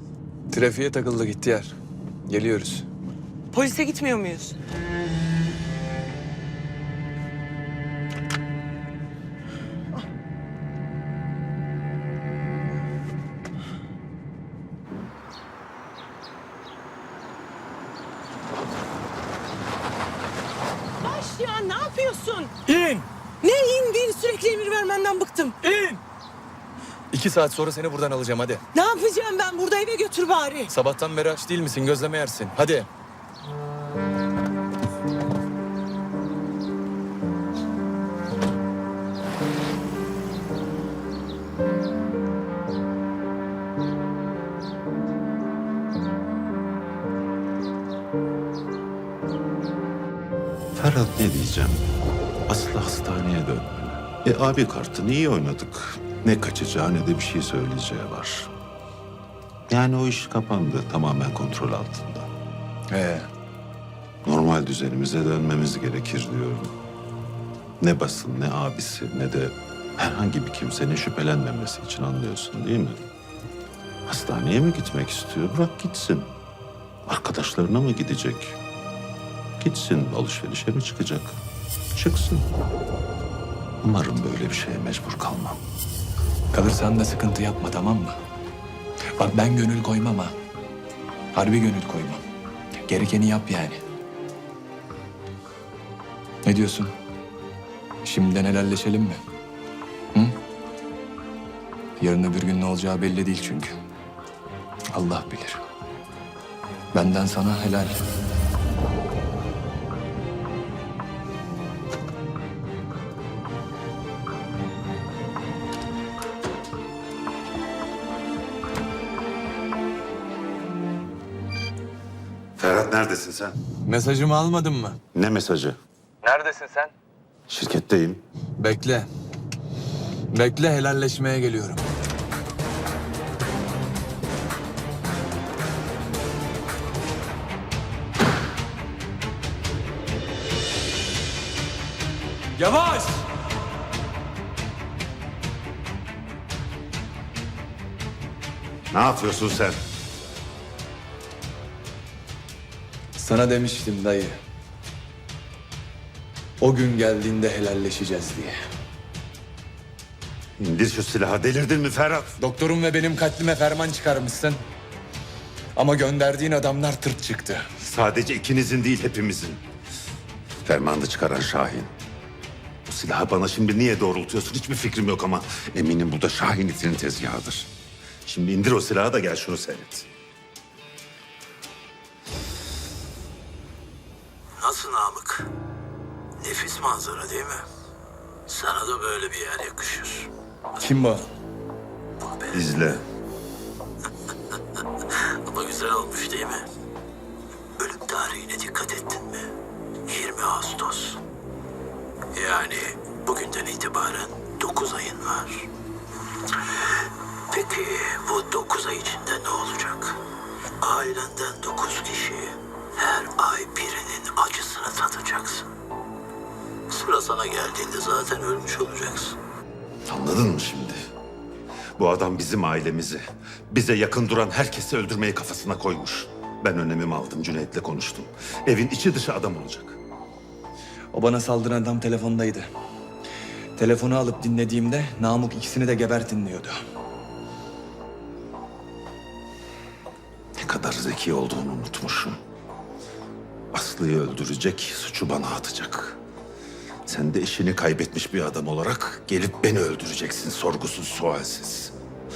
Trafiğe takıldı gitti yer. Geliyoruz. Polise gitmiyor muyuz? Baş ya ne yapıyorsun? İn! Ne in bin sürekli emir vermenden bıktım. İn! İki saat sonra seni buradan alacağım hadi. Ne yapacağım ben burada eve götür bari. Sabahtan beri aç değil misin? Gözleme yersin. Hadi. Ferhat ne diyeceğim? Aslı hastaneye dönmeli. E abi kartını iyi oynadık. Ne kaçacağı ne de bir şey söyleyeceği var. Yani o iş kapandı. Tamamen kontrol altında. Ee, Normal düzenimize dönmemiz gerekir diyorum. Ne basın ne abisi ne de herhangi bir kimsenin şüphelenmemesi için anlıyorsun değil mi? Hastaneye mi gitmek istiyor? Bırak gitsin. Arkadaşlarına mı gidecek? Gitsin alışverişe mi çıkacak? Çıksın. Umarım böyle bir şeye mecbur kalmam. Kalırsan da sıkıntı yapma tamam mı? Bak ben gönül koymam ha. Harbi gönül koymam. Gerekeni yap yani. Ne diyorsun? Şimdiden helalleşelim mi? Hı? Yarın öbür gün ne olacağı belli değil çünkü. Allah bilir. Benden sana helal. Ferhat neredesin sen? Mesajımı almadın mı? Ne mesajı? Neredesin sen? Şirketteyim. Bekle. Bekle helalleşmeye geliyorum. Yavaş! Ne yapıyorsun sen? Sana demiştim dayı. O gün geldiğinde helalleşeceğiz diye. İndir şu silahı. Delirdin mi Ferhat? Doktorum ve benim katlime ferman çıkarmışsın. Ama gönderdiğin adamlar tırt çıktı. Sadece ikinizin değil hepimizin. Fermanı çıkaran Şahin. Bu silahı bana şimdi niye doğrultuyorsun hiçbir fikrim yok ama eminim bu da Şahin itinin tezgahıdır. Şimdi indir o silahı da gel şunu seyret. Nasıl Namık? Nefis manzara değil mi? Sana da böyle bir yer yakışır. Kim bu? Bak be. İzle. Ama güzel olmuş değil mi? Ölüm tarihine dikkat ettin mi? 20 Ağustos. Yani bugünden itibaren 9 ayın var. Peki bu 9 ay içinde ne olacak? Ailenden 9 kişi her ay birinin acısını tadacaksın. Sıra sana geldiğinde zaten ölmüş olacaksın. Anladın mı şimdi? Bu adam bizim ailemizi, bize yakın duran herkesi öldürmeyi kafasına koymuş. Ben önemimi aldım, Cüneyt'le konuştum. Evin içi dışı adam olacak. O bana saldıran adam telefondaydı. Telefonu alıp dinlediğimde Namık ikisini de gebertin diyordu. Ne kadar zeki olduğunu unutmuşum. Aslı'yı öldürecek, suçu bana atacak. Sen de işini kaybetmiş bir adam olarak gelip beni öldüreceksin sorgusuz sualsiz.